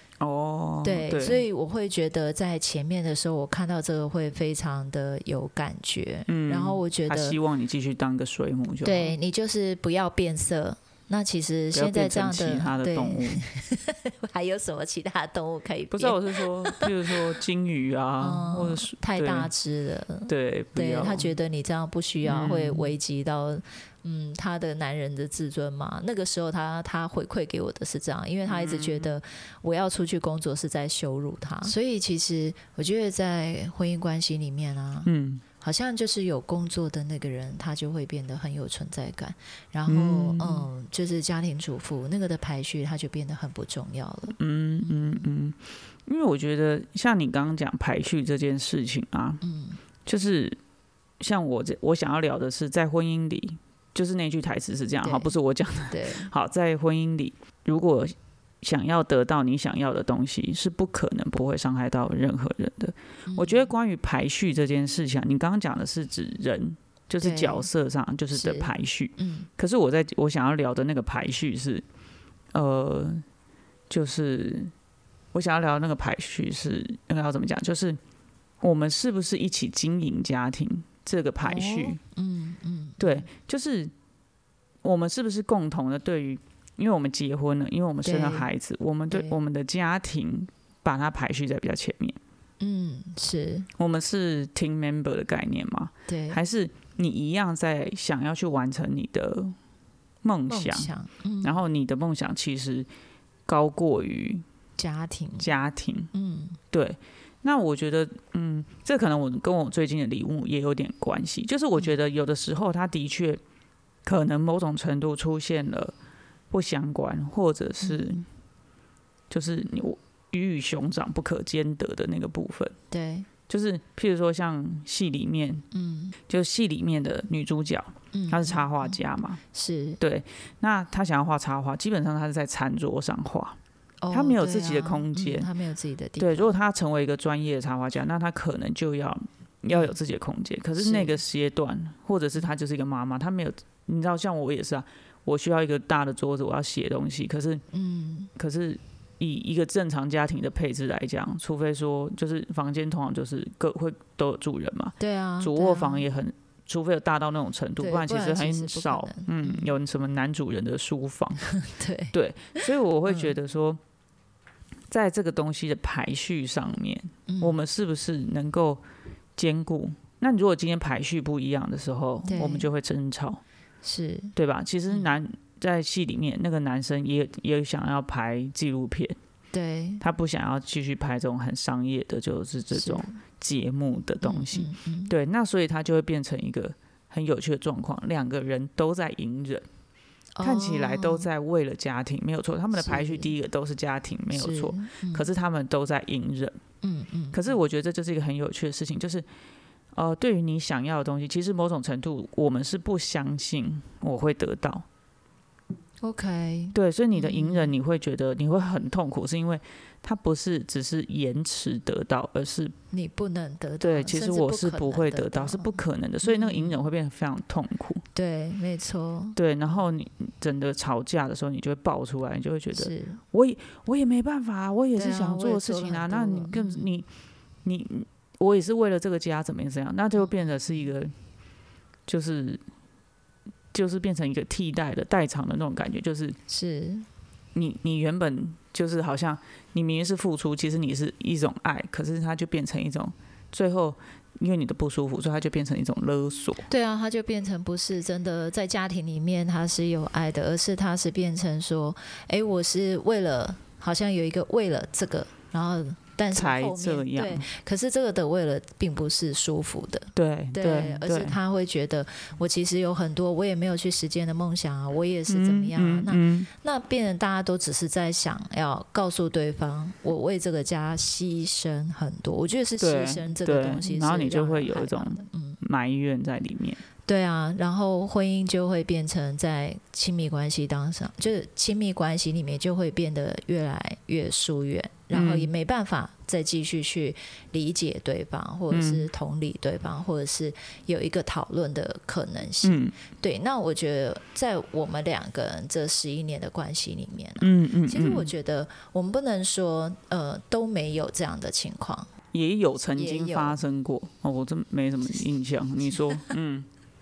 哦，对，对，所以我会觉得在前面的时候，我看到这个会非常的有感觉。嗯然后我觉他得希望你继续当个水母就好，对你就是不要变色。那其实不要现在变这成样的其他的动物对，。 还有什么其他的动物可以变？不是，我是说，譬如说金鱼啊， 嗯或者是太对大只了。对，不对要他觉得你这样不需要，嗯会危及到嗯他的男人的自尊嘛。那个时候他他回馈给我的是这样，因为他一直觉得我要出去工作是在羞辱他，嗯所以其实我觉得在婚姻关系里面啊，嗯，好像就是有工作的那个人，他就会变得很有存在感，然后嗯嗯就是家庭主妇那个的排序，他就变得很不重要了。嗯嗯嗯，因为我觉得像你刚刚讲排序这件事情啊，嗯，就是像我这我想要聊的是，在婚姻里，就是那句台词是这样，对好，不是我讲的， 对，好，在婚姻里，如果想要得到你想要的东西，是不可能不会伤害到任何人的。嗯我觉得关于排序这件事情啊，你刚刚讲的是指人。就是对角色上就是是的排序，嗯可是我在我想要聊的那个排序是，呃，就是我想要聊的那个排序是那个要怎么讲？就是我们是不是一起经营家庭这个排序？哦嗯嗯，对，就是我们是不是共同的对于，因为我们结婚了，因为我们生了对孩子，我们对对我们的家庭把它排序在比较前面。嗯是我们是 team member 的概念吗？对还是你一样在想要去完成你的梦梦想？想，嗯，然后你的梦想其实高过于嗯家庭，家庭，嗯对。那我觉得，嗯，这可能我跟我最近的礼物也有点关系，就是我觉得有的时候他的确可能某种程度出现了不相关，或者是就是你我鱼与熊掌不可兼得的那个部分，对，就是譬如说像戏里面，嗯就戏里面的女主角嗯，她是插画家嘛，是，对，那她想要画插画，基本上她是在餐桌上画，哦他没有对自己的啊空嗯间他没有自己的地方，对，如果他成为一个专业的插画家，那他可能就要要有自己的空间。可是是那个阶段，或者是他就是一个妈妈，他没有，你知道，像我也是啊，我需要一个大的桌子，我要写东西。可是，嗯，可是以一个正常家庭的配置来讲，除非说就是房间通常就是各会都有住人嘛，对啊，主对卧啊房也很。除非有大到那种程度，对不然不其实然其很实不可少能，嗯，有什么男主人的书房，对，所以嗯我会觉得说，在这个东西的排序上面，嗯我们是不是能够兼顾？那如果今天排序不一样的时候，对嗯我们就会争吵，是，对吧？其实男在戏里面，那个男生也也想要拍纪录片，对，他不想要继续拍这种很商业的，就是这是种节目的东西。，嗯嗯嗯对，那所以他就会变成一个很有趣的状况，两个人都在隐忍。看起来都哦在为了家庭，没有错。他们的排序是第一个都是家庭，没有是错。，嗯可是他们都在隐忍。嗯嗯，可是我觉得这就是一个很有趣的事情，就是呃，对于你想要的东西，其实某种程度我们是不相信我会得到， OK，对，所以嗯你的隐忍，你会觉得你会很痛苦，是因为它不是只是延迟得到，而是你不能得到，对，其实甚至我不是可不能会得嗯得到，是不可能的，所以那个隐忍会变得非常痛苦。对，没错，对，然后你整个吵架的时候，你就会爆出来，你就会觉得是我也我也没办法、啊，我也对是啊想我做也的事做了情啊。很那多你了更嗯你你我也是为了这个家怎么样怎么样，那嗯就变得是一个就是就是变成一个替代的代偿的那种感觉，就是是，你你原本就是好像你明明是付出，其实你是一种爱，可是它就变成一种最后因为你的不舒服，所以它就变成一种勒索。对啊，他就变成不是真的在家庭里面他是有爱的，而是他是变成说，哎、我是为了好像有一个为了这个，然后但是才后面这样对，可是这个的为了并不是舒服的。对对，而是对，他会觉得我其实有很多，我也没有去实践的梦想啊，我也是怎么样啊？嗯那嗯那变成大家都只是在想要告诉对方，我为这个家牺牲很多，我觉得是牺对牲这个对东西，然后你就会有一种，嗯，埋怨在里面。对啊，然后婚姻就会变成在亲密关系当上，就是亲密关系里面就会变得越来越疏远，然后也嗯没办法再继续去理解对方，或者是嗯同理对方，或者是有一个讨论的可能性。嗯对，那我觉得在我们两个人这十一年的关系里面啊、嗯嗯，其实我嗯觉得我们不能说呃都没有这样的情况，也有曾经也有发生过哦，我真没什么印象。你说，嗯，